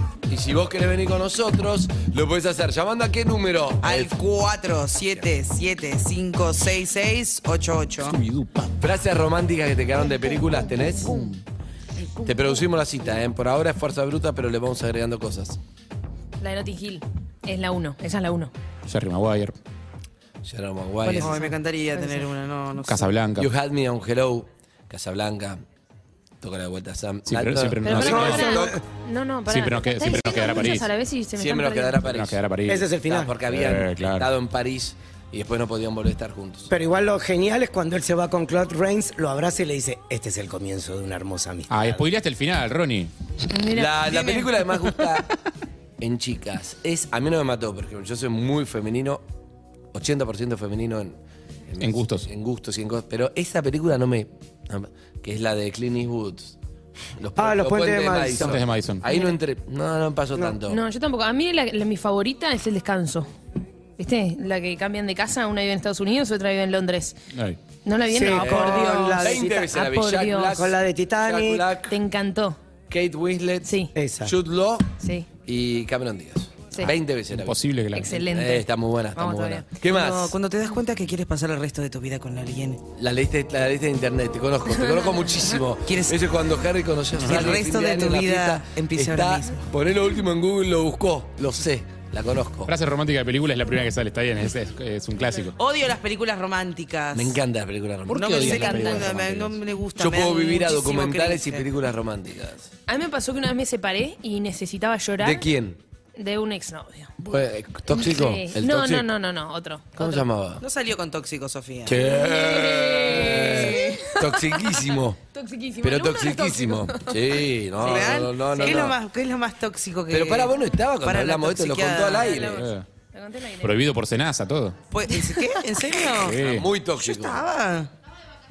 Y si vos querés venir con nosotros, lo podés hacer. ¿Llamando a qué número? Al 47756688. Frases románticas que te quedaron de películas, ¿tenés? Te producimos la cita, ¿eh? Por ahora es fuerza bruta, pero le vamos agregando cosas. La de Notting Hill. Es la 1. Esa es la uno. Jerry Maguire, Gerard Ay, Maguire. me encantaría tener una, no, no sé. Casablanca. You had me on hello. Casablanca. Toca la vuelta a Sam. Sí, pero- sí, pero Pero no pará, sé pará, qué pará. es. No, no, pará. Sí, pero nos queda- Estás siempre nos diciendo quedará muchas París. a la vez y se me Siempre nos están quedará perdiendo. París. Nos quedará París. Ese es el final. Ah, porque habían Eh, claro. estado en París y después no podían volver a estar juntos. Pero igual lo genial es cuando él se va con Claude Rains, lo abraza y le dice, este es el comienzo de una hermosa amistad. Ah, spoileaste el final, Ronnie. La, la película que más gusta en chicas es. A mí no me mató, porque yo soy muy femenino, 80% femenino en, en, gustos. En gustos y en cosas. Pero esa película no me. no me- que es la de Clint Eastwood. Los, Ah, Los Puentes de Madison. Puentes de Madison. Ahí no entré. No, no me pasó tanto. No, yo tampoco. A mí la- la- mi favorita es el descanso. ¿Viste? La que cambian de casa, una vive en Estados Unidos, otra vive en Londres. ¿No la vieron? Sí, con la de 20 Eh, Ah. veces la Titanic. vi, Jack Black, con la de Jack Titanic. Black, Te encantó. Kate Winslet, Esa. Jude Law Sí. y Cameron Díaz. Sí. 20 veces la vi. Imposible que la vi. Excelente. Eh, está muy buena, está Vamos muy todavía. buena. ¿Qué más? Cuando, cuando te das cuenta que quieres pasar el resto de tu vida con alguien. La leíste, la leíste de internet, te conozco, te conozco muchísimo. Eso es cuando Harry conoció a El Sally el resto fin de año tu en la vida fiesta, empieza está, ahora Poné lo último en Google, lo buscó, lo sé, la conozco. Frase romántica de película es la primera que sale, está bien, es, es- es un clásico. Odio las películas románticas. Me encanta la película no romántica. me odias las encantan, películas me- románticas? no me gusta. Yo me puedo dan vivir a muchísimo documentales y cringe. películas románticas. A mí me pasó que una vez me separé y necesitaba llorar ¿De quién? de un exnovio. Pues, ¿Tóxico? Sí. ¿El no, tóxico? no, no, no, no, otro. ¿Cómo otro. se llamaba? No salió con tóxico, Sofía. Che. Toxiquísimo. Toxiquísimo. Pero El uno es toxiquísimo. Sí, no, ¿Real? no, no, no, ¿Qué, Es no. lo más, qué es lo más tóxico que Pero para vos no estabas cuando para la hablamos de esto, lo contó al toxiqueada? aire. Eh. Prohibido por cenaza, todo. Pues, ¿Qué? ¿En serio? Sí. Muy tóxico. Estaba.